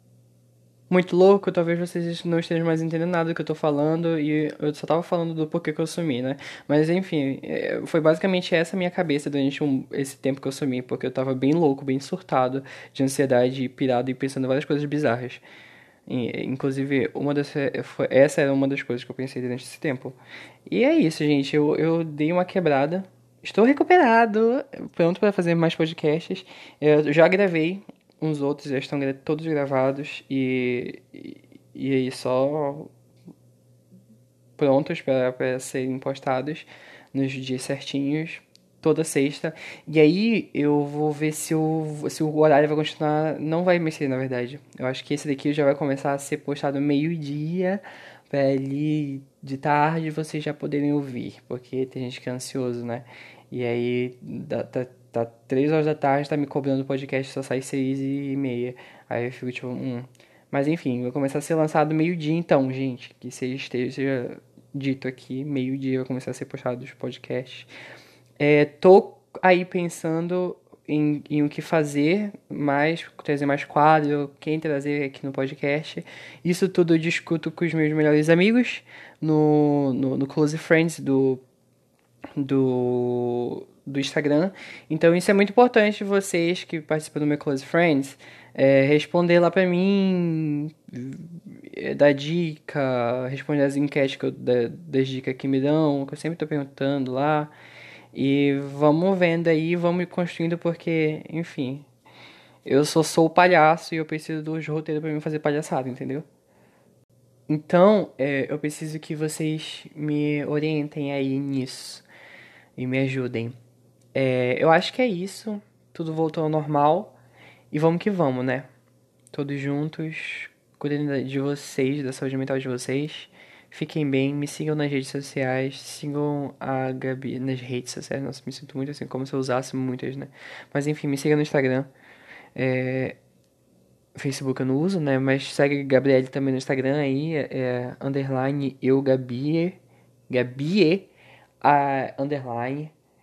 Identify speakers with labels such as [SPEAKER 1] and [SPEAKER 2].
[SPEAKER 1] Muito louco, talvez vocês não estejam mais entendendo nada do que eu tô falando e eu só tava falando do porquê que eu sumi, né? Mas enfim, é, foi basicamente essa minha cabeça durante um- esse tempo que eu sumi, porque eu tava bem louco, bem surtado de ansiedade, pirado e pensando várias coisas bizarras. E, inclusive, uma das, eh, foi- essa era uma das coisas que eu pensei durante esse tempo. E é isso, gente, eu, eu dei uma quebrada. Estou recuperado, pronto para fazer mais podcasts. Eu já gravei uns outros, já estão gra- todos gravados e, e, e aí só prontos para serem postados nos dias certinhos, toda sexta. E aí eu vou ver se o, se o horário vai continuar. Não vai mexer, na verdade. Eu acho que esse daqui já vai começar a ser postado meio-dia, pra ali de tarde vocês já poderem ouvir, porque tem gente que é ansioso, né? E aí dá- tá, tá três horas da tarde, tá me cobrando o podcast, só sai seis e meia. Aí eu fico tipo, hum. Mas enfim, vai começar a ser lançado meio-dia então, gente. Que se esteja dito aqui, meio-dia vai começar a ser postado os podcasts. É, tô aí pensando em, em o que fazer mais, trazer mais quadro, quem trazer aqui no podcast. Isso tudo eu discuto com os meus melhores amigos no, no, no Close Friends do do, do Instagram. Então isso é muito importante vocês que participam do meu Close Friends é, responder lá pra mim, é, dar dica, responder as enquetes que eu, da- das dicas que me dão, que eu sempre tô perguntando lá. E vamos vendo aí, vamos construindo porque, enfim, eu só sou o palhaço e eu preciso dos roteiros pra mim fazer palhaçada, entendeu? Então, é, eu preciso que vocês me orientem aí nisso e me ajudem. É, eu acho que é isso. Tudo voltou ao normal. E vamos que vamos, né? Todos juntos, cuidem da- de vocês, da saúde mental de vocês. Fiquem bem, me sigam nas redes sociais, sigam a Gabi nas redes sociais. Nossa, me sinto muito assim, como se eu usasse muitas, né? Mas enfim, me sigam no Instagram. É, Facebook eu não uso, né? Mas segue Gabriele também no Instagram aí, é underline eu Gabi, Gabie, a, underline.